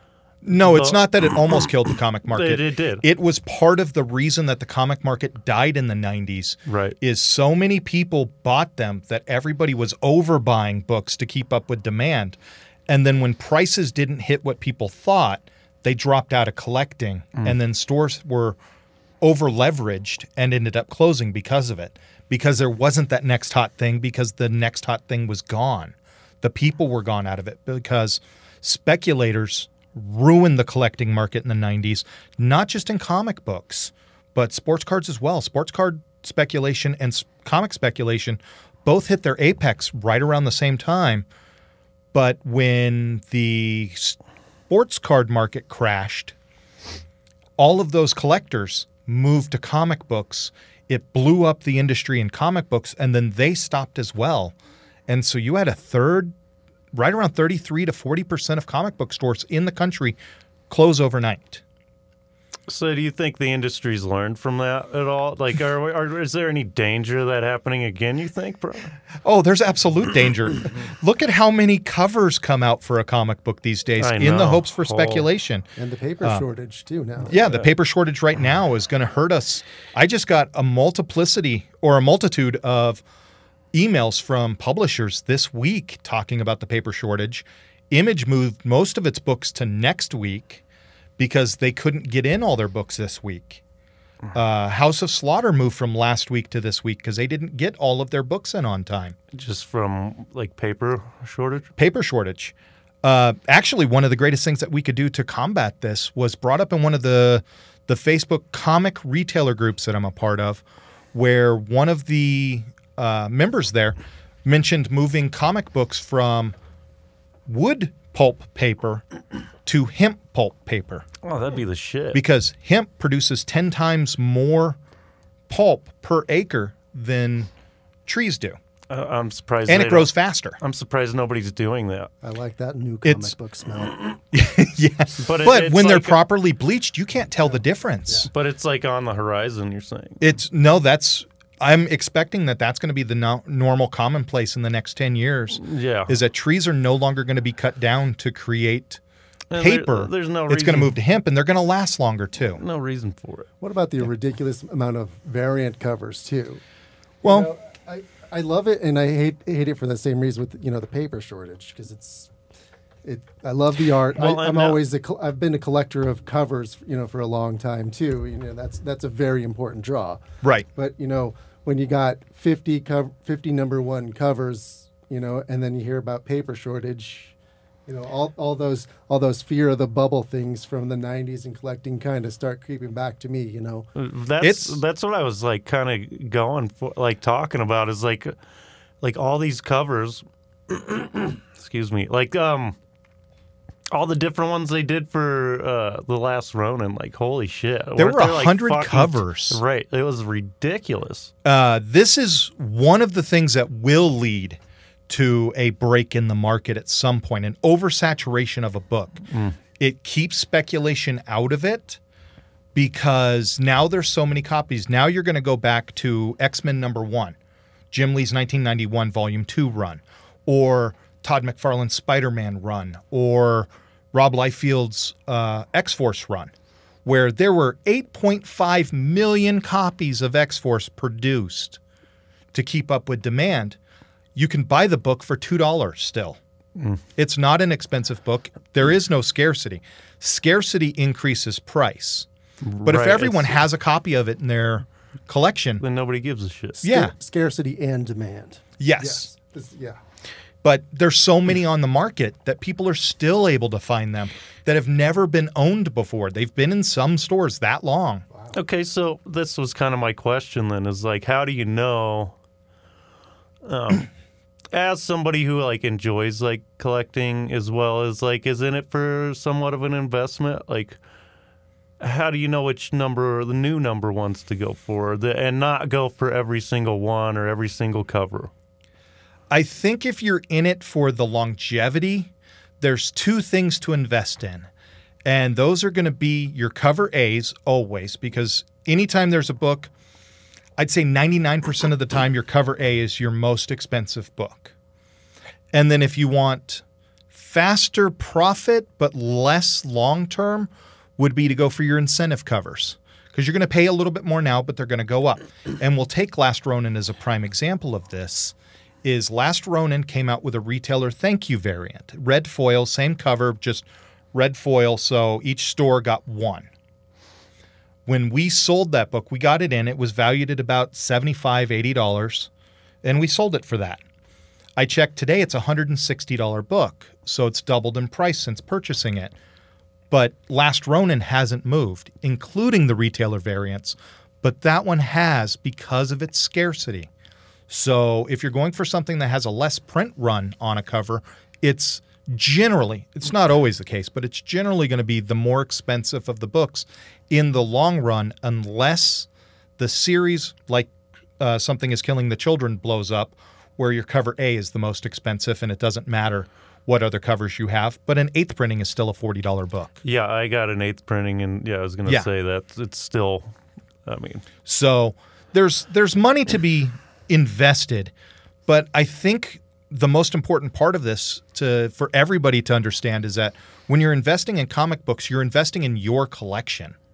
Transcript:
No, it's Well- not that it almost killed the comic market. It- it did. It was part of the reason that the comic market died in the 90s. Right. Is so many people bought them that everybody was overbuying books to keep up with demand. And then when prices didn't hit what people thought, they dropped out of collecting and then stores were over leveraged and ended up closing because of it. Because there wasn't that next hot thing because the next hot thing was gone the people were gone out of it because speculators ruined the collecting market in the 90s, not just in comic books, but sports cards as well. Sports card speculation and s- comic speculation both hit their apex right around the same time. But when the sports card market crashed, all of those collectors moved to comic books. It blew up the industry in comic books, and then they stopped as well. And so you had a third, right around 33 to 40% of comic book stores in the country close overnight. So, do you think the industry's learned from that at all? Like, are, we- are is there any danger of that happening again? You think, bro? Oh, there's absolute danger. Look at how many covers come out for a comic book these days I in the know. hopes for Oh. speculation. And the paper Uh, shortage too now. Yeah, the paper shortage right now is going to hurt us. I just got a multiplicity or a multitude of emails from publishers this week talking about the paper shortage. Image moved most of its books to next week because they couldn't get in all their books this week. Uh, House of Slaughter moved from last week to this week because they didn't get all of their books in on time Just from like paper shortage? paper shortage. Uh, actually, one of the greatest things that we could do to combat this was brought up in one of the the Facebook comic retailer groups that I'm a part of, where one of the uh, members there mentioned moving comic books from wood pulp paper to hemp pulp paper Oh, that'd be the shit. because hemp produces 10 times more pulp per acre than trees do, I, I'm surprised. and they it grows faster. don't- I'm surprised nobody's doing that. I like that new comic It's- book smell. yes. But, it, but it's when they're like- properly bleached, you can't tell the difference. but it's like on the horizon. You're saying It's no, that's I'm expecting that that's going to be the no, normal commonplace in the next 10 years. Yeah. Is that trees are no longer going to be cut down to create And there- uh, paper. there's no It's going to reason- move to hemp and they're going to last longer too. no reason for it. What about the ridiculous amount of variant covers too? Well, You know, I, I love it and I hate hate it for the same reason with you know the paper shortage because it's it I love the art. Well, I, I'm I'm not- always a col- I've been a collector of covers you know for a long time too. You know that's that's a very important draw. right. But you know when you got 50 cov 50 number one covers you know and then you hear about paper shortage. You know all, all those all those fear of the bubble things from the 90s and collecting kind of start creeping back to me. You know That's It's- that's what I was like kind of going for, like talking about is like like all these covers. excuse me, like um, all the different ones they did for uh the last Ronin. Like holy shit, There Weren't were a like, hundred fucking- covers. Right, it was ridiculous. Uh, this is one of the things that will lead to a break in the market at some point, an oversaturation of a book. Mm. It keeps speculation out of it because now there's so many copies. Now you're going to go back to X Men number one, Jim Lee's 1991 Volume Two run, or Todd McFarlane's Spider Man run, or Rob Liefeld's uh, X Force run, where there were 8.5 million copies of X Force produced to keep up with demand. You can buy the book for $2 still. Mm. It's not an expensive book. There is no scarcity. Scarcity increases price. But Right, if everyone it's- has a copy of it in their collection, Then nobody gives a shit. Scar- Yeah. scarcity and demand. yes. Yes. This- yeah. but there's so many on the market that people are still able to find them that have never been owned before. They've been in some stores that long. Okay, so this was kind of my question then is like, how do you know um, as somebody who like enjoys like collecting as well as like is in it for somewhat of an investment like how do you know which number the new number ones to go for the, and not go for every single one or every single cover I think if you're in it for the longevity, there's two things to invest in. And those are going to be your cover A's always, because anytime there's a book, I'd say 99% of the time, your cover A is your most expensive book. And then if you want faster profit, but less long term, would be to go for your incentive covers. Because you're going to pay a little bit more now, but they're going to go up. And we'll take Last Ronin as a prime example of this. Is Last Ronin came out with a retailer thank you variant, red foil, same cover, just red foil. So each store got one when we sold that book, we got it in. It was valued at about $75, $80, and we sold it for that. I checked today, it's a $160 book. So it's doubled in price since purchasing it. But Last Ronin hasn't moved, including the retailer variants, but that one has because of its scarcity. So if you're going for something that has a less print run on a cover, it's generally, it's not always the case, but it's generally going to be the more expensive of the books in the long run, unless the series, like uh, Something is Killing the Children, blows up, where your cover A is the most expensive and it doesn't matter what other covers you have. But an eighth printing is still a $40 book. yeah i got an eighth printing and yeah i was gonna Yeah. say that it's still i mean So there's there's money to be invested, but I think the most important part of this to for everybody to understand is that when you're investing in comic books, you're investing in your collection.